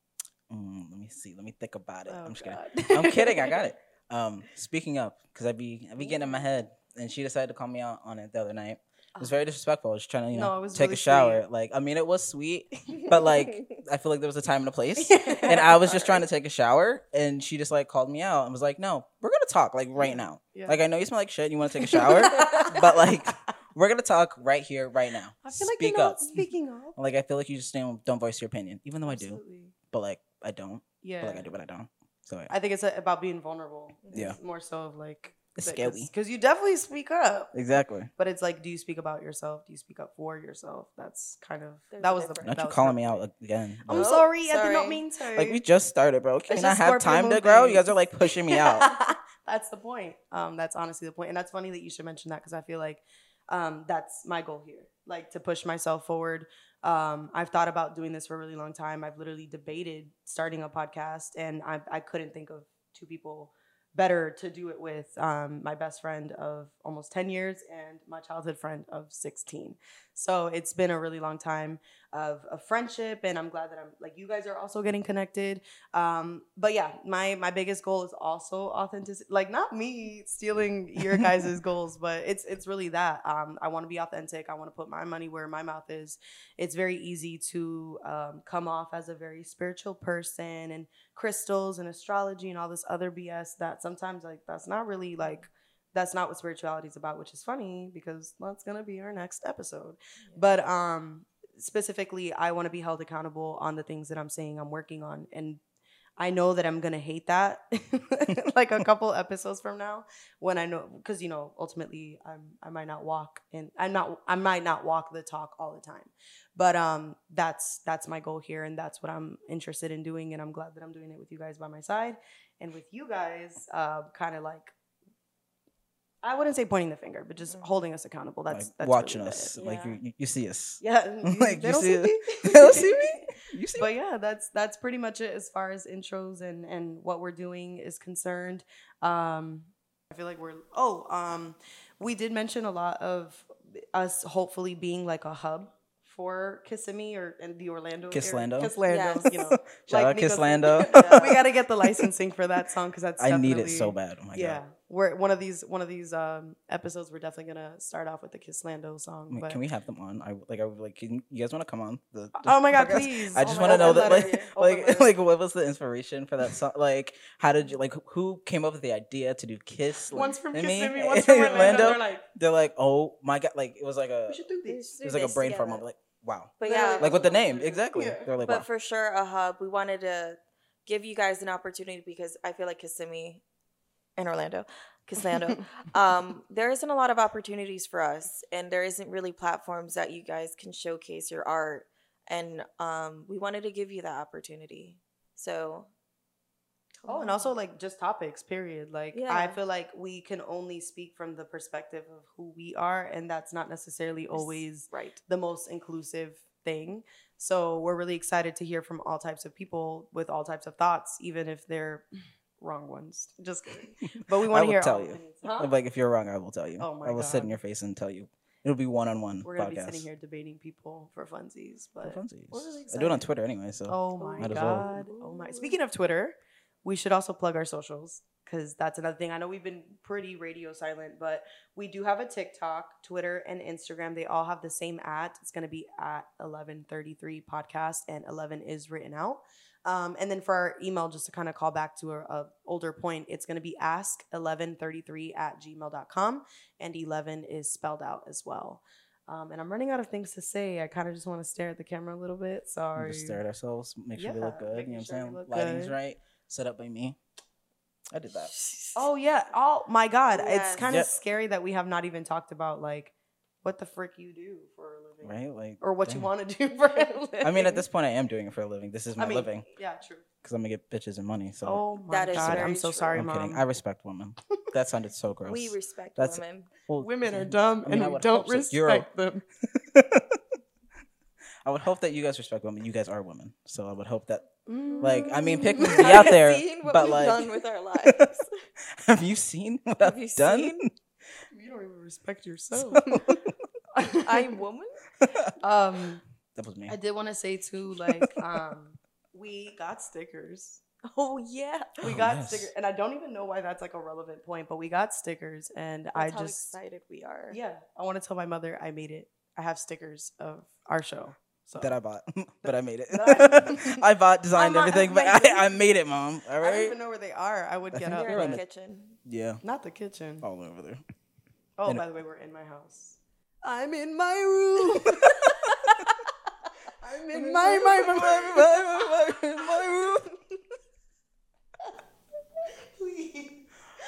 Mm, let me see. Let me think about it. Oh, I'm just kidding. God. I'm kidding. I got it. Um, speaking up, because I be I be getting in my head, and she decided to call me out on it the other night. It was very disrespectful. I was trying to you Oh. No, know it was take really a shower. sweet. Like I mean, it was sweet, but like I feel like there was a time and a place. and and I was just trying to take a shower, and she just like called me out and was like, "No, we're gonna talk like right now. Yeah. Like I know you smell like shit, and you want to take a shower, but like we're gonna talk right here, right now. I feel like Speak you're not up. speaking up. Like I feel like you just don't, don't voice your opinion, even though I do, Absolutely. but like I don't, Yeah. but like I do, but I don't. So I think it's uh, about being vulnerable. Yeah. It's more so of like It's scary. because you definitely speak up, exactly. but it's like, do you speak about yourself? Do you speak up for yourself? That's kind of There's that a was the difference. Not that you was calling the- me out again. I'm though. Oh, sorry, I did not sorry. mean to. like we just started, bro. Can It's I just have Scorpio time to moon grow? You things. guys are like pushing me out. that's the point. Um, that's honestly the point, and that's funny that you should mention that because I feel like um, that's my goal here, like to push myself forward. Um, I've thought about doing this for a really long time. I've literally debated starting a podcast, and I, I couldn't think of two people better to do it with. Um, my best friend of almost ten years and my childhood friend of sixteen. So it's been a really long time of a friendship, and I'm glad that I'm like you guys are also getting connected um but yeah my my biggest goal is also authenticity like not me stealing your guys' goals but it's it's really that um i want to be authentic i want to put my money where my mouth is it's very easy to um, come off as a very spiritual person and crystals and astrology and all this other bs that sometimes like that's not really like that's not what spirituality is about which is funny because that's gonna be our next episode but um specifically i want to be held accountable on the things that i'm saying i'm working on and i know that i'm going to hate that like a couple episodes from now when i know because you know ultimately i'm i might not walk and i'm not i might not walk the talk all the time but um that's that's my goal here and that's what i'm interested in doing and i'm glad that i'm doing it with you guys by my side and with you guys uh, kind of like I wouldn't say pointing the finger, but just Mhm. holding us accountable. That's Mm-hmm. like that's watching really what it us. is. it. Like you, you, you see us. Yeah, you- Like, they you don't see see me. They don't see me. You see. but yeah, that's that's pretty much it as far as intros and and what we're doing is concerned. Um, I feel like we're oh um, we did mention a lot of us hopefully being like a hub for Kissimmee or in the Orlando area- Kisslando. Kisslando, Yes. you know. Shout like out Nico's- Kisslando. Yeah. we got to get the licensing for that song because that's I need it definitely- so bad. Oh my yeah, god. we're one of these one of these um, episodes. We're definitely gonna start off with the Kisslando song. I mean, but can we have them on? I like. I would like. Can you guys want to come on? The, the oh my god, podcast? please! I Oh just my want to God, know open that, letter. like, Open like, letter. like, what was the inspiration for that song? Like, how did you, like, who came up with the idea to do Kiss? Like, One's from I mean, Kissimmee, one's from Orlando. They're like, They're like, oh my god, like it was like a, we should do We this. should it do was like a this brain fart together. moment. Like, wow, But Literally. yeah, like with the name Yeah. exactly. Yeah. They're like, but wow. for sure a hub we wanted to give you guys an opportunity because i feel like kissimmee and orlando Kissimmee, um, there isn't a lot of opportunities for us and there isn't really platforms that you guys can showcase your art and um, we wanted to give you that opportunity so Oh, and also like just topics, period. Like I Yeah. feel like we can only speak from the perspective of who we are, and that's not necessarily always right the most inclusive thing. So we're really excited to hear from all types of people with all types of thoughts, even if they're wrong ones. Just kidding. But we I want to will hear tell all Oh, you. opinions. I'm like, if you're wrong, I will tell you. Oh my I will sit God. in your face and tell you. It'll be one on one We're gonna be podcast. sitting here debating people for funsies, For but funsies. we're really I do it on excited. Twitter anyway, so Oh my Might as well. god. Oh my. Speaking of Twitter, we should also plug our socials because that's another thing. I know we've been pretty radio silent, but we do have a TikTok, Twitter, and Instagram. They all have the same at. It's going to be at 1133 podcast, and 11 is written out. Um, and then for our email, just to kind of call back to a, a older point, it's going to be ask1133 at gmail.com, and 11 is spelled out as well. Um, and I'm running out of things to say. I kind of just want to stare at the camera a little bit. we Sorry. just stare at ourselves, make sure we look Yeah, good. You know making what I'm sure we saying? look Lighting's good. right. Set up by me. I did that. Oh yeah. Oh my god. Yes. It's kind of Yep. scary that we have not even talked about like what the frick you do for a living. Right? Like Or what you damn. want to do for a living. I mean, at this point, I am doing it for a living. This is my I mean, living Yeah, true. because I'm gonna get bitches and money. So oh my That is god. very I'm so true. sorry, I'm mom. kidding. I respect women. That sounded so gross. we respect That's- women Well, Women are damn. dumb I mean, I and we would don't hope so. You're a- respect them. I would hope that you guys respect women. You guys are women, so I would hope that. Like, I mean, pick pick me Have out you there, seen what but, we've like- done with our lives Have you seen what Have I've you done? seen? You don't even respect yourself. i'm woman um That was me. I did want to say too, like, um, we got stickers. oh yeah We Oh, got yes. stickers, and I don't even know why that's like a relevant point, but we got stickers, and I That's how just excited we are Yeah, I want to tell my mother I made it. I have stickers of our show. So That I bought, but I made it. that I- I bought, designed I'm- everything, but I'm- I, I made it, mom. All I don't even right. know where they are. I would I get think up. you're in the but- kitchen Yeah, Not the kitchen. Oh, all over there. in by the way, we're in my house. I'm in my room. I'm in my my my my my, my, my, my room. Please.